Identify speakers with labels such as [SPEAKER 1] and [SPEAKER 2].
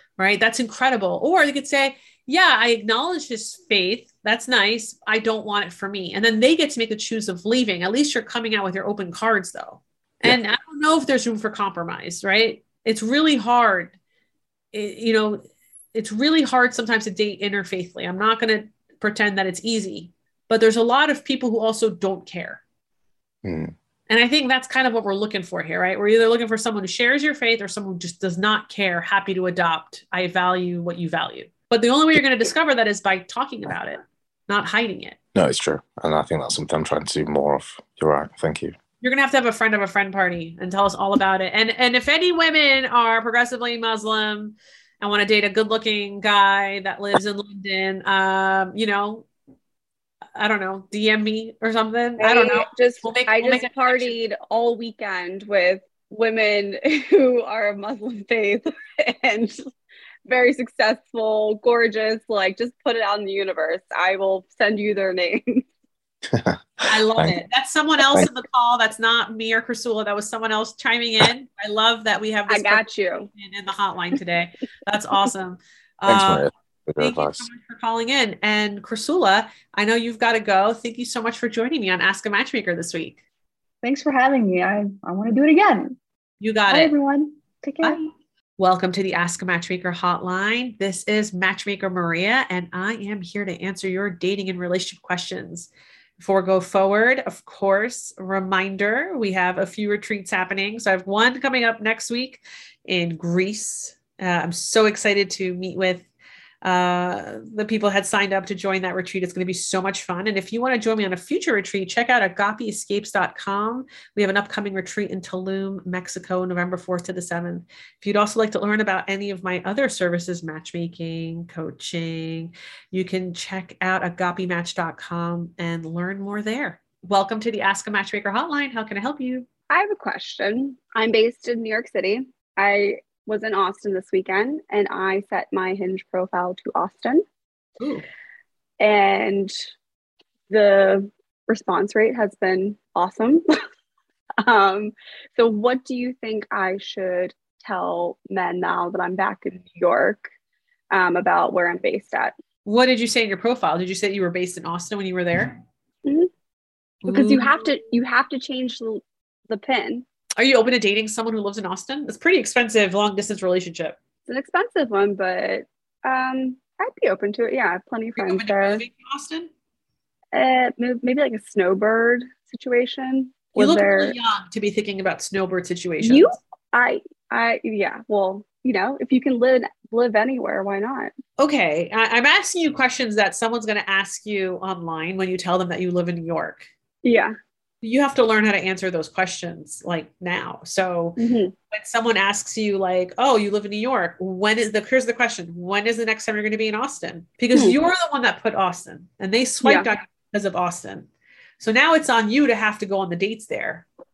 [SPEAKER 1] right? That's incredible. Or they could say, yeah, I acknowledge his faith. That's nice. I don't want it for me. And then they get to make the choose of leaving. At least you're coming out with your open cards, though. Yeah. And I don't know if there's room for compromise, right? It's really hard. It, you know, it's really hard sometimes to date interfaithly. I'm not going to pretend that it's easy, but there's a lot of people who also don't care. Mm. And I think that's kind of what we're looking for here, right? We're either looking for someone who shares your faith or someone who just does not care, happy to adopt. I value what you value. But the only way you're going to discover that is by talking about it, not hiding it.
[SPEAKER 2] No, it's true. And I think that's something I'm trying to do more of. You're right. Thank you.
[SPEAKER 1] You're gonna have to have a friend of a friend party and tell us all about it. And and if any women are progressively Muslim and want to date a good looking guy that lives in London, um, you know, I don't know, DM me or something. I, I don't know.
[SPEAKER 3] Just we'll make, I we'll just partied all weekend with women who are of Muslim faith and very successful, gorgeous. Like, just put it out in the universe. I will send you their names.
[SPEAKER 1] I love it. That's someone else in the call. That's not me or Chrysula. That was someone else chiming in. I love that we have
[SPEAKER 3] this I got you
[SPEAKER 1] in, in the hotline today. That's awesome.
[SPEAKER 2] Thanks, uh, Maria.
[SPEAKER 1] Thank you so much for calling in. And Chrysula, I know you've got to go. Thank you so much for joining me on Ask a Matchmaker this week.
[SPEAKER 4] Thanks for having me. I, I want to do it again.
[SPEAKER 1] You got
[SPEAKER 4] Bye,
[SPEAKER 1] it.
[SPEAKER 4] everyone. Take care. Bye.
[SPEAKER 1] Welcome to the Ask a Matchmaker hotline. This is Matchmaker Maria, and I am here to answer your dating and relationship questions. Before we go forward, of course, reminder we have a few retreats happening. So I have one coming up next week in Greece. Uh, I'm so excited to meet with uh, the people had signed up to join that retreat. It's going to be so much fun. And if you want to join me on a future retreat, check out agapeescapes.com. We have an upcoming retreat in Tulum, Mexico, November 4th to the 7th. If you'd also like to learn about any of my other services, matchmaking, coaching, you can check out agapematch.com and learn more there. Welcome to the Ask a Matchmaker hotline. How can I help you?
[SPEAKER 3] I have a question. I'm based in New York City. I was in Austin this weekend and I set my Hinge profile to Austin. Ooh. And the response rate has been awesome. um, so, what do you think I should tell men now that I'm back in New York um, about where I'm based at?
[SPEAKER 1] What did you say in your profile? Did you say you were based in Austin when you were there?
[SPEAKER 3] Mhm. Because you have to you have to change the, the pin.
[SPEAKER 1] Are you open to dating someone who lives in Austin? It's pretty expensive long distance relationship.
[SPEAKER 3] It's an expensive one, but um, I'd be open to it. Yeah, I have plenty of
[SPEAKER 1] Are you
[SPEAKER 3] friends
[SPEAKER 1] open
[SPEAKER 3] there.
[SPEAKER 1] Austin?
[SPEAKER 3] Uh, maybe like a snowbird situation.
[SPEAKER 1] You
[SPEAKER 3] Was
[SPEAKER 1] look
[SPEAKER 3] there?
[SPEAKER 1] really young to be thinking about snowbird situations.
[SPEAKER 3] You, I, I, yeah. Well, you know, if you can live live anywhere, why not?
[SPEAKER 1] okay? I, I'm asking you questions that someone's going to ask you online when you tell them that you live in New York.
[SPEAKER 3] Yeah.
[SPEAKER 1] You have to learn how to answer those questions like now. So
[SPEAKER 3] Mhm.
[SPEAKER 1] when someone asks you like, "Oh, you live in New York. When is the here's the question. When is the next time you're going to be in Austin?" Because
[SPEAKER 3] Hmm.
[SPEAKER 1] you're the one that put Austin and they swiped
[SPEAKER 3] Yeah.
[SPEAKER 1] on because of Austin. So now it's on you to have to go on the dates there.